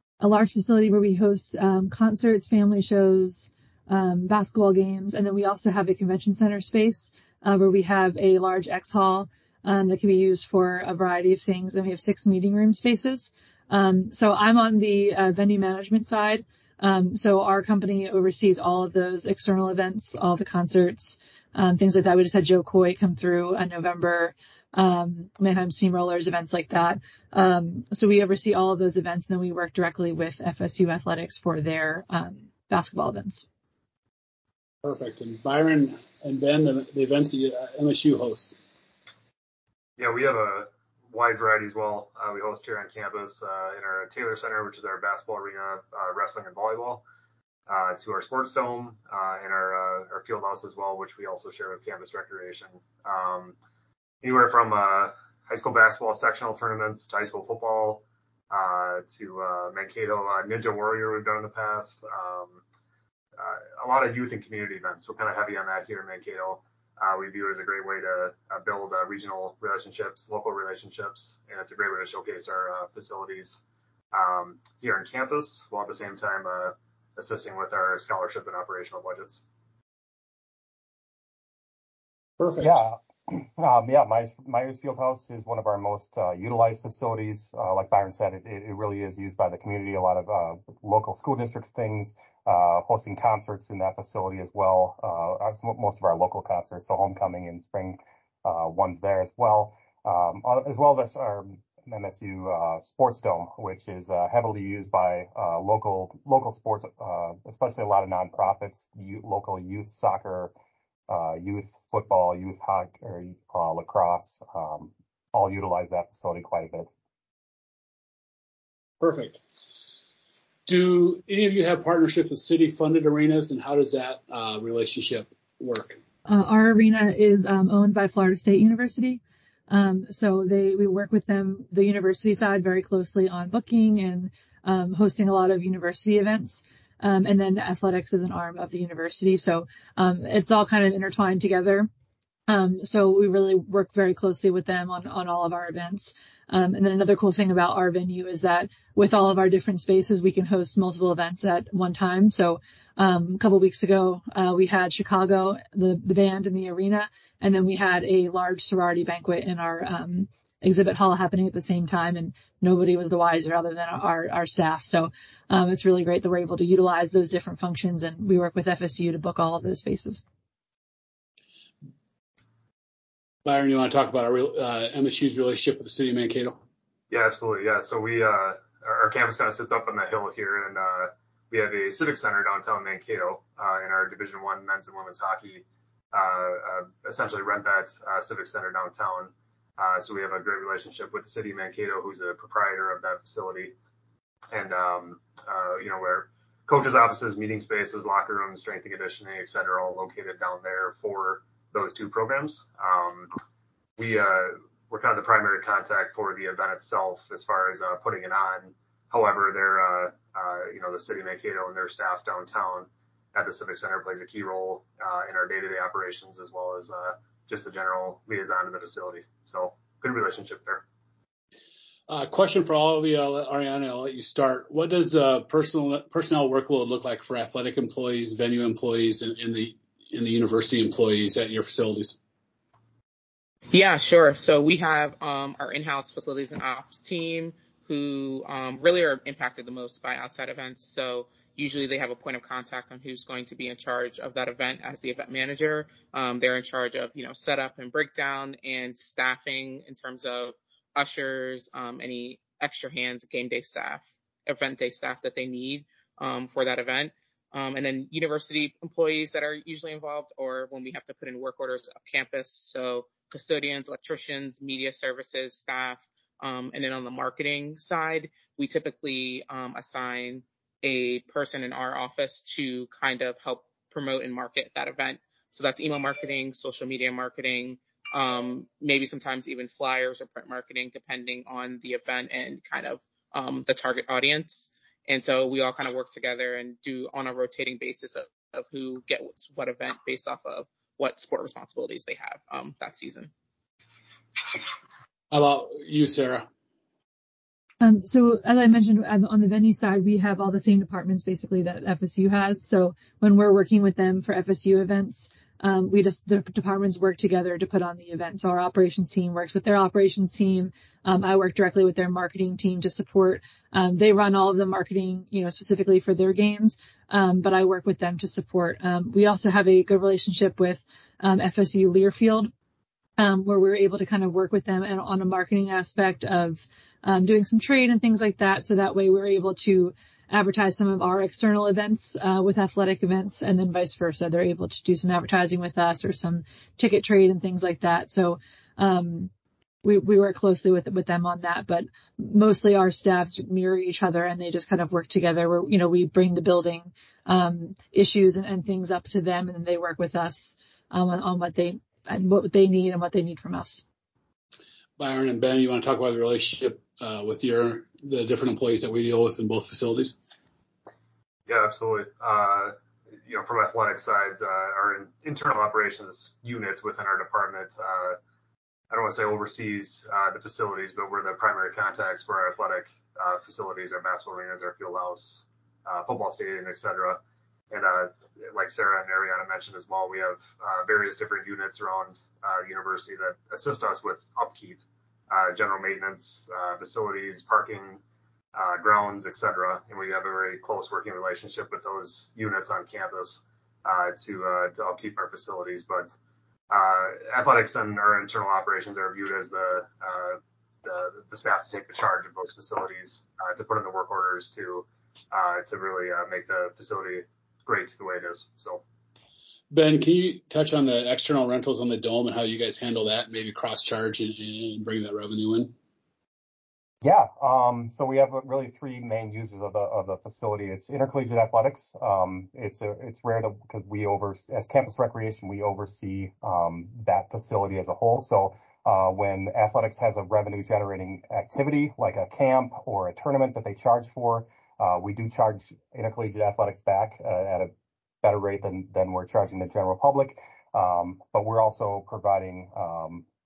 a large facility where we host um, concerts, family shows, um, basketball games, and then we also have a convention center space uh, where we have a large X hall um, that can be used for a variety of things, and we have six meeting room spaces. Um, so I'm on the uh, venue management side. Um, so our company oversees all of those external events, all the concerts, um, things like that. We just had Jo Koy come through in November, um, Mannheim Steamrollers, events like that. Um, so we oversee all of those events, and then we work directly with FSU Athletics for their um, basketball events. Perfect. And Byron and Ben, the, the events that you, uh, MSU hosts. Yeah, we have a wide variety as well. Uh, we host here on campus uh, in our Taylor Center, which is our basketball arena, uh, wrestling and volleyball, uh, to our sports dome uh, and our uh, our field house as well, which we also share with campus recreation. Um, anywhere from high school basketball sectional tournaments to high school football to Mankato Ninja Warrior we've done in the past. Um, a lot of youth and community events. We're kind of heavy on that here in Mankato. Uh, we view it as a great way to uh, build uh, regional relationships, local relationships, and it's a great way to showcase our uh, facilities um, here on campus, while at the same time uh, assisting with our scholarship and operational budgets. Perfect. Yeah. Um, yeah, Myers, Myers Fieldhouse is one of our most uh, utilized facilities. like Byron said, it, it, really is used by the community. A lot of local school districts things uh, hosting concerts in that facility as well. Uh, most of our local concerts, so homecoming and spring uh, ones there as well, um, as well as our MSU uh, Sports Dome, which is uh, heavily used by uh, local local sports, especially a lot of nonprofits, local youth soccer, youth football, youth hockey, or lacrosse. Um, all utilize that facility quite a bit. Perfect. Do any of you have partnerships with city-funded arenas, and how does that uh, relationship work? Uh, our arena is um, owned by Florida State University, um, so they we work with them, the university side, very closely on booking and um, hosting a lot of university events. Um, and then athletics is an arm of the university, so um, it's all kind of intertwined together. Um, so we really work very closely with them on, on all of our events. Um, and then another cool thing about our venue is that with all of our different spaces, we can host multiple events at one time. So, um, a couple weeks ago, uh, we had Chicago, the, the band in the arena, and then we had a large sorority banquet in our, um, exhibit hall happening at the same time and nobody was the wiser other than our, our staff. So, um, it's really great that we're able to utilize those different functions and we work with FSU to book all of those spaces. Byron, you want to talk about our uh, MSU's relationship with the city of Mankato? Yeah, absolutely. Yeah, so we uh, our campus kind of sits up on the hill here, and uh, we have a civic center downtown Mankato uh, in our Division One men's and women's hockey. Uh, uh, essentially, rent that uh, civic center downtown. Uh, so we have a great relationship with the city of Mankato, who's a proprietor of that facility, and um, uh, you know where coaches' offices, meeting spaces, locker rooms, strength and conditioning, et cetera, all located down there for those two programs. Um, we, uh, we're kind of the primary contact for the event itself as far as uh, putting it on. However, they're, uh, uh, you know, the city of Mankato and their staff downtown at the Civic Center plays a key role uh, in our day-to-day operations as well as just the general liaison to the facility. So good relationship there. Uh, question for all of you, Ariana, I'll let you start. What does the personal personnel workload look like for athletic employees, venue employees, in, in the in the university employees at your facilities? Yeah, sure. So we have um, our in-house facilities and ops team who um, really are impacted the most by outside events. So usually they have a point of contact on who's going to be in charge of that event as the event manager. Um, they're in charge of you know setup and breakdown and staffing in terms of ushers, um, any extra hands, game day staff, event day staff that they need um, for that event. Um, and then university employees that are usually involved or when we have to put in work orders up campus. So custodians, electricians, media services, staff. Um, and then on the marketing side, we typically um, assign a person in our office to kind of help promote and market that event. So that's email marketing, social media marketing, um, maybe sometimes even flyers or print marketing, depending on the event and kind of um, the target audience. And so we all kind of work together and do on a rotating basis of, of who gets what event based off of what sport responsibilities they have um, that season. How about you, Sarah? Um, so as I mentioned on the venue side, we have all the same departments basically that FSU has. So when we're working with them for FSU events, um, we just the departments work together to put on the event. So our operations team works with their operations team. Um, I work directly with their marketing team to support. Um, they run all of the marketing, you know, specifically for their games, um, but I work with them to support. Um, we also have a good relationship with um, FSU Learfield, where we're able to kind of work with them and on a marketing aspect of doing some trade and things like that. So that way we're able to advertise some of our external events uh, with athletic events, and then vice versa. They're able to do some advertising with us or some ticket trade and things like that. So um, we we work closely with with them on that, but mostly our staffs mirror each other and they just kind of work together. Where you know we bring the building um, issues and, and, things up to them, and then they work with us um, on, on what they what they need and what they need from us. Byron and Ben, you want to talk about the relationship uh, with your the different employees that we deal with in both facilities? Yeah, absolutely. Uh, you know, from athletic sides, uh, our internal operations unit within our department, uh, I don't want to say oversees uh, the facilities, but we're the primary contacts for our athletic uh, facilities, our basketball arenas, our field house, football stadium, et cetera. And like Sarah and Ariana mentioned as well, we have various different units around the university that assist us with upkeep uh, general maintenance, uh, facilities, parking, uh, grounds, etc. And we have a very close working relationship with those units on campus to to upkeep our facilities. But athletics and our internal operations are viewed as the the, the staff to take the charge of those facilities, uh, to put in the work orders to uh, to really uh, make the facility great the way it is. So Ben, can you touch on the external rentals on the dome and how you guys handle that, maybe cross-charge and, and bring that revenue in? Yeah. Um, so we have really three main users of the of the facility. It's intercollegiate athletics. Um, it's a, it's rare to because we over as campus recreation we oversee um, that facility as a whole. So uh, when athletics has a revenue generating activity like a camp or a tournament that they charge for, we do charge intercollegiate athletics back uh, at a better rate than we're charging the general public. Um, but we're also providing um,